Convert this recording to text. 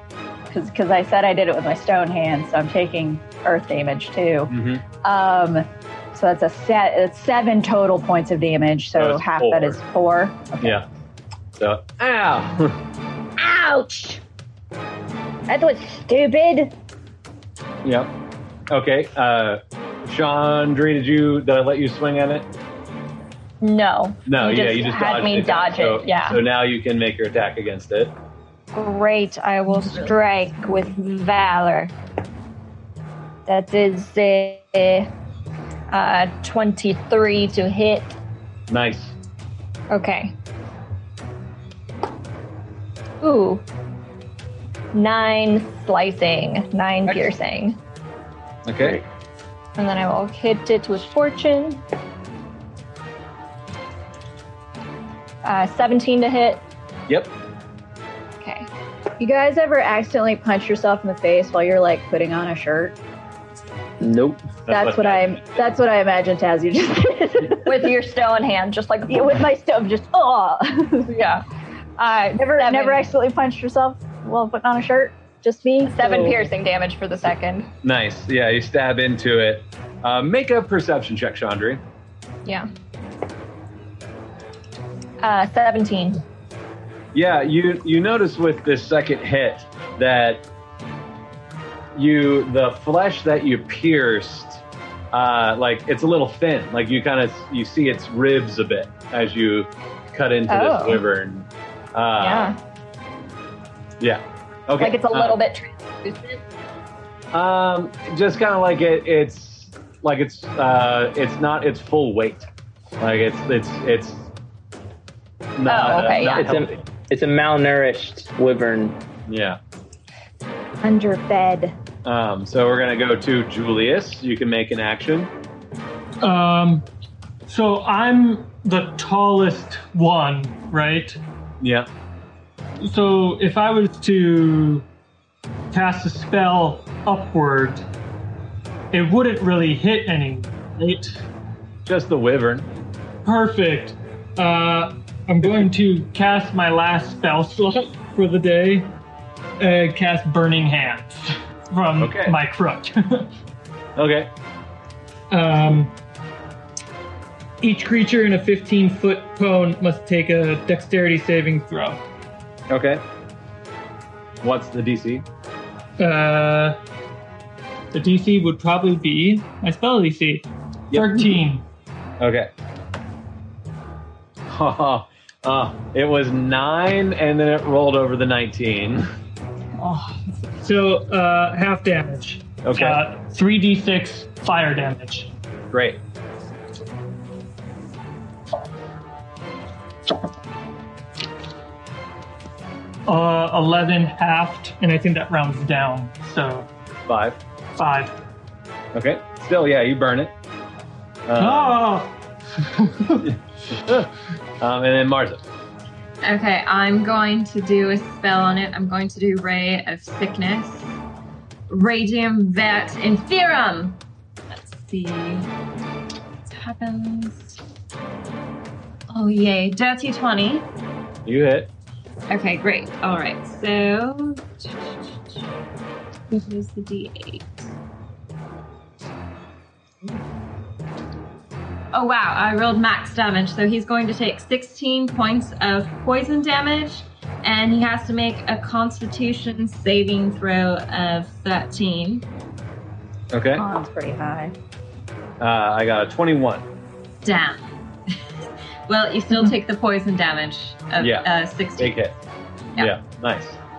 because because I said I did it with my stone hand, so I'm taking earth damage too. Mm-hmm. Um, so that's a set. It's seven total points of damage. So, So it's half that four. is four. Yeah. So, ow! Ouch! That was stupid. yep. Okay. Uh, Chandra, did you? Did I let you swing at it? No. No. You yeah, just you just had dodged me it. dodge so, it, yeah. So now you can make your attack against it. Great. I will strike with valor. That is a, uh, 23 to hit. Nice. Okay. Ooh. Nine slicing, nine piercing. Okay. And then I will hit it with fortune. Uh, 17 to hit. Yep. Okay. You guys ever accidentally punch yourself in the face while you're like putting on a shirt? Nope. That's, what I- I'm. That's what I imagine Tazzy just did. With your stone hand, just like Yeah, with my stone. Just oh, yeah. Uh, never, seven, never accidentally punched yourself while putting on a shirt. Just me. seven So- piercing damage for the second. Nice. Yeah, you stab into it. Uh, make a perception check, Chandra. Yeah. Uh, seventeen. Yeah, you you notice with this second hit that you the flesh that you pierced, uh, like it's a little thin. Like you kind of you see its ribs a bit as you cut into Oh. this wyvern. Uh, yeah. yeah. Okay. Like it's a Uh, little bit translucent. Um, just kind of like it. It's like it's uh, it's not its full weight. Like it's it's it's. Not, Oh, okay, not yeah. It's healthy. a it's a malnourished wyvern. yeah. under bed. Um, so we're gonna go to Julius. You can make an action. Um, so I'm the tallest one, right? Yeah. So if I was to cast a spell upward, it wouldn't really hit anyone, right? Just the wyvern. Perfect. Uh, I'm going to cast my last spell slot for the day. Uh, cast Burning Hands from Okay. my crook. Okay. um, each creature in a 15 foot cone must take a dexterity saving throw. Okay. What's the DC? Uh, the DC would probably be my spell DC. Yep. 13. Okay. uh, it was nine, and then it rolled over the nineteen. So uh, half damage. Okay. Uh, 3d6 fire damage. Great. Uh, 11 halved, and I think that rounds down. So Five. five. Okay. Still, yeah, you burn it. Uh, Oh! um, and then Marza. Okay, I'm going to do a spell on it. I'm going to do Ray of Sickness, Radium Vat Inferum. Let's see what happens. Oh, yay. Dirty 20. You hit. Okay, great. All right, so. This is the D8. Oh, wow. I rolled max damage, so he's going to take 16 points of poison damage and he has to make a Constitution saving throw of 13. Okay. Uh, Oh, that's pretty high. I got a 21. Damn. well, you still take the poison damage of Yeah. uh, 60. Take it. Yeah. Yeah. nice.